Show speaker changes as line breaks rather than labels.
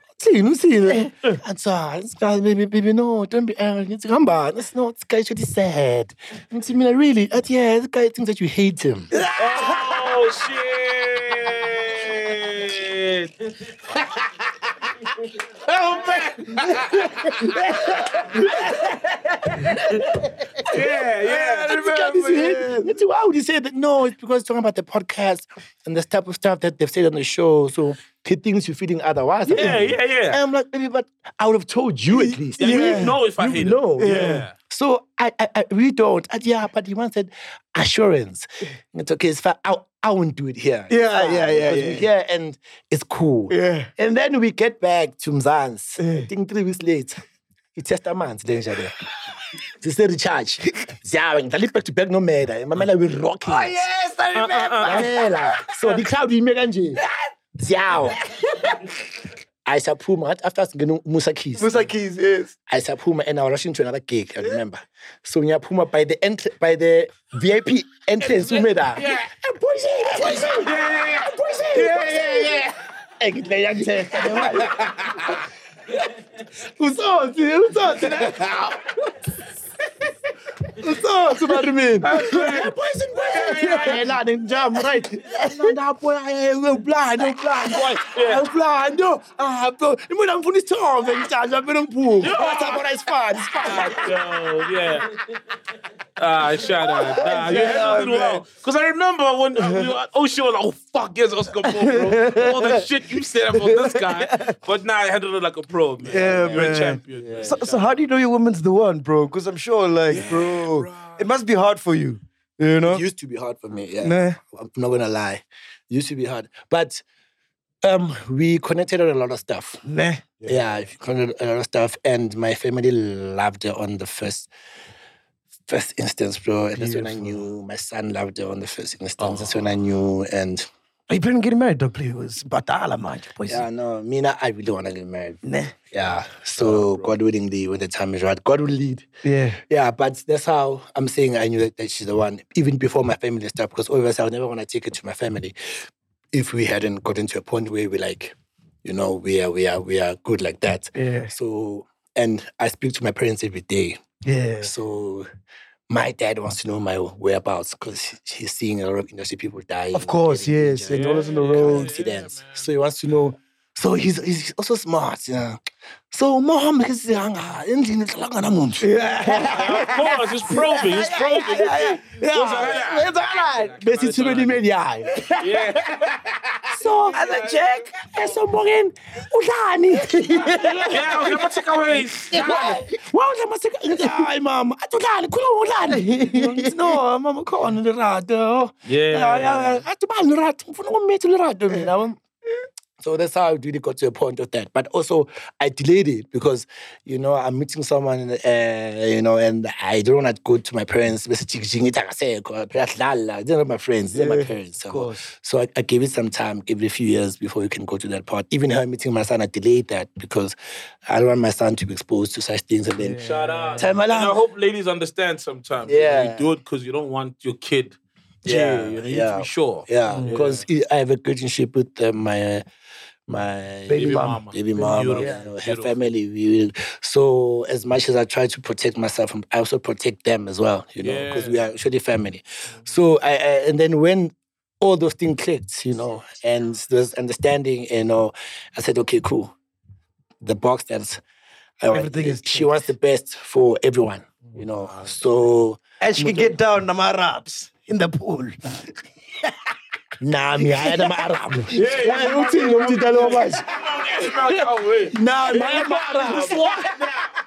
uthini uthini atswa guys Eh, baby baby no don't be arrogant hamba that's not this guy should be sad and to me really at yeah the guy thinks that you hate him
Oh shit! oh man! yeah, yeah, I remember. yeah.
That's why would you say that? No, it's because talking about the podcast and this type of stuff that they've said on the show. So he thinks you're feeling otherwise.
Yeah, yeah,
And
yeah.
I'm like, baby, but I would have told you at least.
Yeah, you would know if I
You
hate
would know.
it. Yeah.
So I, I, I really don't. And yeah, but he once said assurance. It's okay. It's fine. I, I won't do it here. It's
Yeah,
fine,
yeah, yeah,
because
yeah.
we're Here and it's cool.
Yeah.
And then we get back to Mzans. I think three weeks later. He test a month, then Jade. She said recharge. Yeah, when the back to back no matter. Mamela we rocking. Oh yes, I
Uh,
remember. so the crowd we make nje. Ziao. I saphuma after singena Musa Keys.
Musa Keys, yes.
I saphuma and I was rushing to another gig, I remember. So ngiyaphuma by the entr- by the VIP entrance we made that. Yeah. Poison, poison, yeah, poison, yeah, yeah, yeah. Ngidle yangithe. Usothi, usothi na. Usothi barimini. Poison, poison. Yena ninjam right. Ndapho ayo blind, I'm blind boy. I'm blind. yo. Ah, bro. Imina ngifuna isithombe ngijanja phela ngiphuka. Wathi bona it's fun, it's fun.
Yo, uh, yeah. Ah, shout out. Nah, you handled it well. Because I remember when uh, we were at Ocean, like, oh, fuck, yes, Oscar Paul, bro. All the shit you said about this guy. But now nah, I handled it like a pro, man.
Yeah,
You're a
man.
champion. man.
So, so how do you know your woman's the one, bro? Because I'm sure, like, bro, it must be hard for you. You know?
It used to be hard for me. Yeah.
Nah.
I'm not gonna lie. It used to be hard. But um we connected on a lot of stuff.
nah.
Yeah, we connected on a lot of stuff. And my family loved her on the first first instance, bro. And that's when I knew my son loved her on the first instance. That's when I knew and
Are you planning getting married, though, please? It was Batala, man. Boys.
yeah, no, Mina, I really wanna get married.
Nah.
Yeah. So God willingly, when the time is right, God will lead.
Yeah.
Yeah, but that's how I'm saying I knew that, that she's the one, even before my family stuff, because obviously I was never going to take it to my family if we hadn't gotten to a point where we like, you know, we are, we are, we are good like that.
Yeah.
So, and I speak to my parents every day.
Yeah.
So my dad wants to know my whereabouts because he's seeing a lot of industry people dying.
Of course,
getting
yes.
injured
And dollars on the
road
road.
incidents. so he wants to know. So he's he's also smart. Yeah. So mom is younger. Endlini hlanga namuntu.
Of course, it's probing. It's probing.
Yeah. Bese tube limeliyayo.
Yeah.
So as a check, esombongeni udlani.
Yeah, I was gonna take away.
Wawudla masika. Hayi mama, athi udlani, khuluma udlani. No, mama khona lirato.
Yeah.
Athi bani lirato, ngifuna ukumitha lirato mina. So that's how I really got to a point of that. But also, I delayed it because, you know, I'm meeting someone, uh, you know, and I don't want to go to my parents. Basically, They're not my friends, they're my parents. So, so I, I gave it some time, gave it a few years before you can go to that part. Even her meeting my son, I delayed that because I don't want my son to be exposed to such things. And then,
Shout out.
Time
and I
alarm.
hope ladies understand sometimes.
Yeah.
You do it because you don't want your kid.
Yeah,
Yeah. You need to
yeah.
be sure.
Yeah, because I have a good relationship with uh, my uh, my
Baby
Baby
mama.
mama.
baby mama,
Beautiful.
you know, her
Beautiful.
family. We will, so as much as I try to protect myself, I also protect them as well, you know, because we are actually family.
Mm-hmm.
So I, I and then when all those things clicked, you know, and there's understanding, you know, I said, okay, cool. The box that's I want-
Everything is
she wants the best for everyone,
Oh
you know. So
And she can get down on my raps in the pool.
nami hayi anama-arabu Hayi, uthini umthinta lowo manje nami hayi ama-arabu